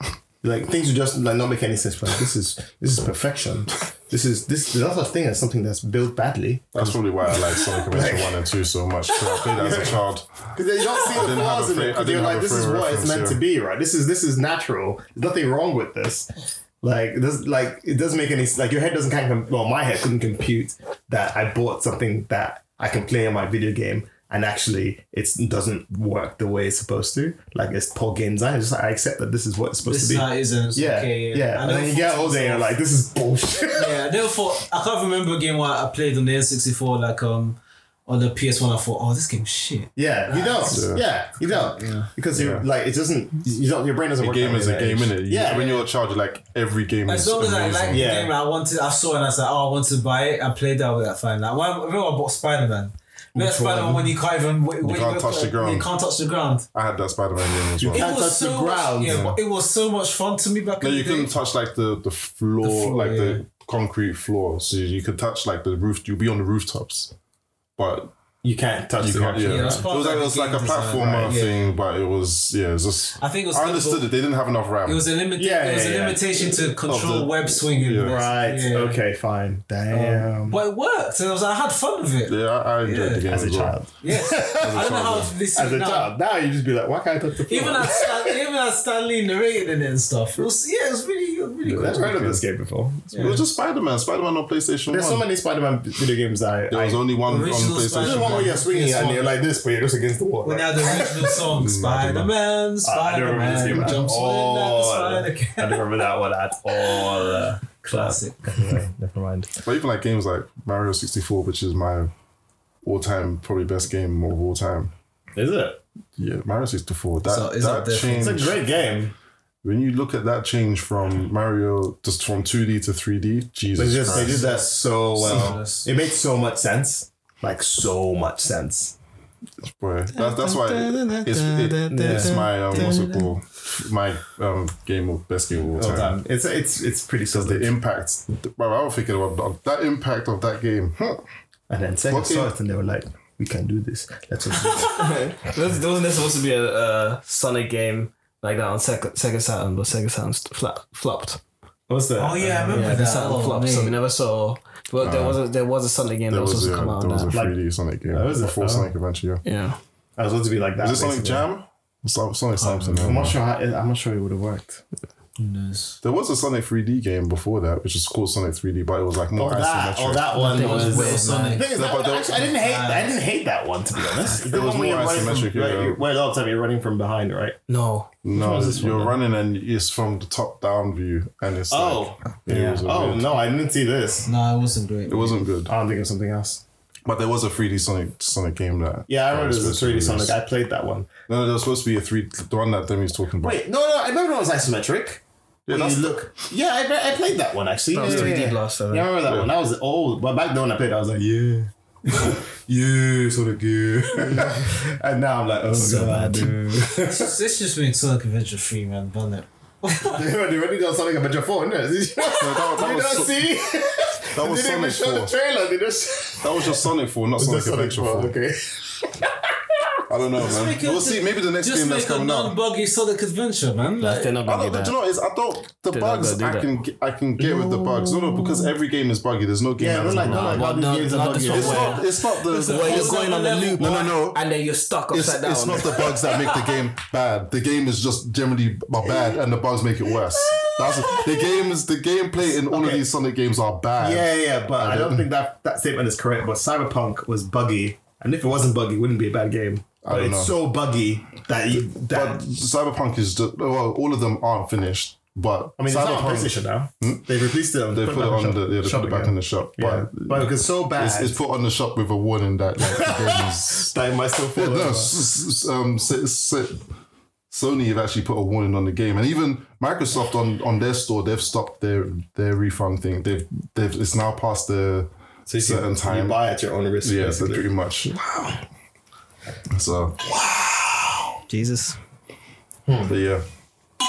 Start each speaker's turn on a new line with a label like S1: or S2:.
S1: Like things would just like not make any sense. Like this is this is perfection. This is this there's not such thing as something that's built badly.
S2: That's probably why I like Sonic Adventure One and Two so much. 'cause I played that as a child.
S1: Because they don't see the
S2: didn't have
S1: flaws
S2: a
S1: in
S2: fra-
S1: it.
S2: I
S1: Because
S2: didn't
S1: you're
S2: have
S1: like,
S2: a
S1: this is
S2: frame
S1: what it's
S2: reference,
S1: meant to
S2: yeah.
S1: be, right? This is this is natural. There's nothing wrong with this. Like this, like it doesn't make any like your head doesn't kind of well, my head couldn't compute that I bought something that I can play in my video game and actually it's, it doesn't work the way it's supposed to. Like it's poor game design. It's just like, I accept that this is what it's supposed
S3: this
S1: to be.
S3: night isn't. It's
S1: yeah,
S3: okay,
S1: yeah, And
S3: I
S1: then you get older and you're like, this is bullshit.
S3: Yeah, therefore, I can't remember a game where I played on the N64, like um, on the PS1. I thought, oh, this game's shit.
S1: Yeah, you don't. Yeah, you don't. Because you're like, it doesn't. You don't. Your brain doesn't.
S2: A
S1: work
S2: game
S1: that
S2: is
S1: way
S2: a
S1: at
S2: game,
S1: age.
S2: innit? You-
S1: Yeah.
S2: When you're a child, you're like every game
S3: As
S2: is
S3: long as I
S2: amazing.
S3: like the
S1: Yeah.
S3: game, and I wanted, I saw it, and I said, "Oh, I want to buy it." I played that with that fine. Like, when, remember I bought Spider Man. Remember
S1: one?
S3: Spider Man when you can't even when, when
S2: can't touch the ground.
S3: You can't touch the ground.
S2: I had that Spider-Man game as well.
S1: You can't touch the ground.
S3: Much, yeah, but it was so much fun to me back
S2: No,
S3: in
S2: you
S3: the
S2: couldn't
S3: day.
S2: touch like the the floor,
S3: floor,
S2: like
S3: yeah.
S2: the concrete floor. So you could touch like the roof. You'll be on the rooftops, but
S1: You can't touch
S2: you
S1: the
S2: can't. Yeah,
S1: ground.
S3: Yeah, that's
S2: it
S3: part
S2: was
S3: of
S2: like it
S3: the
S2: was like a
S3: game design,
S2: platformer
S3: right? Yeah.
S2: thing, but it was yeah, it was just.
S3: I think it was.
S2: I understood it. They didn't have enough RAM.
S3: It was a limit.
S1: Yeah,
S3: it was
S1: yeah,
S3: a
S1: yeah.
S3: limitation to control
S2: the-
S3: web swinging.
S2: yeah.
S1: Right.
S3: Yeah.
S1: Okay. Fine. Damn.
S3: But it worked, and I was I had fun with it.
S2: yeah, I, I enjoyed
S3: Yeah.
S2: the game
S1: as a
S2: well.
S1: child.
S3: Yes, I don't know how
S2: child,
S3: this
S1: As a
S3: now,
S1: child, now you just be like, why can't I touch the floor?
S3: Even as Stan, even as Stanley narrated in it and stuff, it was yeah, it was really, it was really
S1: I've
S3: cool.
S1: heard of this game before.
S2: It was just Spider-Man. Spider-Man on PlayStation
S1: There's so
S2: One.
S1: many Spider-Man video games that I.
S2: there was
S1: I-
S2: only one on
S3: Original
S1: There's
S2: PlayStation
S3: Spider-Man.
S1: one where
S2: One.
S1: you're swinging
S3: Yes,
S1: and
S3: one.
S1: you're like this, but you're just against the wall.
S3: When
S1: right?
S3: they had the original song, Spider Man,
S1: I don't
S3: Spider
S1: remember this game
S3: Man,
S1: at
S3: jumps in at the
S1: all.
S3: Spider
S1: I
S3: Cat.
S1: don't remember that one at all.
S3: Classic.
S1: Anyway, never mind.
S2: But even like games like Mario 64, which is my all-time probably best game of all time.
S1: Is it?
S2: Yeah, Mario 64. That,
S3: So it's up
S2: that
S3: there.
S1: It's
S2: changed.
S1: a great game.
S2: when you look at that change from Mario just from 2D to 3D,
S1: They
S2: Jesus
S1: just they
S2: Christ.
S1: did that so well.
S3: Seamless.
S1: It made so much sense. Like so much sense.
S2: Boy, that, that's why it- it's, it- it's my um, what's it called? My um, game of best game of all
S1: Well
S2: time.
S1: done. Um, It's it's it's pretty
S2: The
S1: solid.
S2: impact, bro. I was thinking about that impact of that game. Hmm. Huh.
S1: And then Sega
S2: What game-
S1: saw it and they were like, we can do this. Let's us do it.
S4: This- there wasn't supposed to be a, uh Sonic game like that on Sega, Sega Saturn, but Sega Saturn fla- flopped.
S1: What's that?
S3: Oh yeah, I remember
S4: Yeah, Sega
S3: that.
S4: Saturn
S3: Oh,
S4: flopped, so we
S3: mate.
S4: never saw. Well, there was a, there was a Sonic game that
S2: There
S4: was
S2: was,
S4: supposed
S2: yeah,
S4: to come out.
S2: there was a
S4: on that.
S2: 3D Sonic game
S1: was a-
S2: before
S1: oh.
S2: Sonic Adventure. Yeah.
S4: yeah,
S1: I was going to be like that.
S2: Is it Sonic
S1: basically.
S2: Jam? Son- Sonic something.
S1: I'm
S2: yeah.
S1: not sure. How, I'm not sure it would have worked.
S3: Who knows?
S2: There was a Sonic 3D game before that, which is called Sonic 3D, but it was like more isometric.
S1: Oh, that one
S4: It was weird, man.
S1: The thing is,
S2: No,
S1: that
S2: but
S1: one-
S2: that-
S1: actually, I didn't hate. I didn't hate that one to be honest. The
S2: was
S1: one where
S2: more
S1: you're running from,
S2: isometric,
S1: right,
S2: yeah.
S1: you- where a lot of time you're running from behind, right?
S4: No,
S2: No,
S1: was this
S2: you're
S1: one
S2: running and it's from the top down view, and it's
S1: Oh,
S2: like, it,
S1: yeah.
S2: was
S1: Oh
S2: weird.
S1: no, I didn't see this.
S3: No, it wasn't great.
S2: it wasn't good.
S1: I'm thinking of something else.
S2: But there was a 3D Sonic Sonic game that
S1: Yeah, I
S2: that
S1: remember
S2: was
S1: there's a
S2: supposed to
S1: 3D
S2: be
S1: Sonic.
S2: released.
S1: I played that one.
S2: No, no, there was supposed to be a three. The one that Demi's talking about.
S1: Wait, no, no, I remember it was isometric.
S2: yeah,
S1: When
S2: that's
S1: you look. Yeah, I, I played that one actually.
S4: was
S1: yeah,
S4: 3D
S1: yeah, yeah.
S4: Blaster, right?
S1: Yeah, I remember that one. That was old, but back then when I played, I was like, yeah. yeah, Sonic, yeah. and now I'm like, oh
S3: So
S1: god,
S3: bad.
S1: dude.
S3: This just- this just makes Sonic Adventure 3, man, doesn't it?
S1: they already done Sonic Adventure 4, innit? Did you not,
S2: that- that
S1: did you
S2: was
S1: not
S2: so-
S1: see?
S2: that
S1: they
S2: was
S1: didn't even
S2: Sonic
S1: show
S2: Four.
S1: the trailer. They just
S2: That was just Sonic Four, not Sonic Adventure Four.
S1: Okay.
S2: I don't know, man.
S3: make it
S2: We'll
S3: a-
S2: see. Maybe the next
S3: Just
S2: game that's
S3: make a
S2: coming out.
S3: non-buggy Sonic Adventure, man. Like,
S4: they're not
S2: I
S4: gonna do
S2: don't,
S4: that.
S2: do Oh, you know what it is? I thought the
S4: They're not
S2: bugs
S4: gonna do
S2: I can get, I can get with the bugs. No, no, because every game is buggy. There's no game
S1: Yeah,
S2: that
S1: they're
S2: is
S1: like, no, like,
S2: not
S4: no,
S1: all these
S4: no,
S1: games are
S4: not this
S1: buggy.
S4: one.
S1: It's
S4: Yeah.
S1: not-
S2: buggy. It's not the.
S4: where
S3: Well,
S4: you're
S3: it's
S4: going
S3: not
S4: on a
S3: level.
S4: loop,
S2: No, no, no.
S4: and then you're stuck
S2: It's,
S4: upside down.
S2: it's not the bugs that make the game bad. The game is just generally b- bad, and the bugs make it worse. That's the game is the gameplay in all of
S1: Okay.
S2: these Sonic games are bad.
S1: Yeah, yeah, yeah, but I don't think that that statement is correct. But Cyberpunk was buggy, and if it wasn't buggy, it wouldn't be a bad game. But
S2: don't
S1: it's
S2: know.
S1: so buggy that you that.
S2: But Cyberpunk is just, well, all of them aren't finished. But
S1: I mean, it's not on
S2: Cyberpunk, Hmm?
S1: PlayStation now. They've released it. On,
S2: they put it
S1: back
S2: on
S1: shop-
S2: the yeah, they
S1: shop
S2: put it back
S1: again.
S2: in the shop.
S1: Yeah,
S2: But
S1: but it's so bad
S2: it's, it's put on the shop with a warning that like, the game is.
S1: that it might still fall.
S2: Yeah, no,
S1: over.
S2: s- s- um, s- s- Sony have actually put a warning on the game, and even Microsoft on, on their store they've stopped their their refund thing. They've they've it's now past the
S1: so you see,
S2: certain
S1: you
S2: time.
S1: buy at your own risk.
S2: yeah, so
S1: basically.
S2: pretty much. So,
S4: Jesus.
S2: but yeah,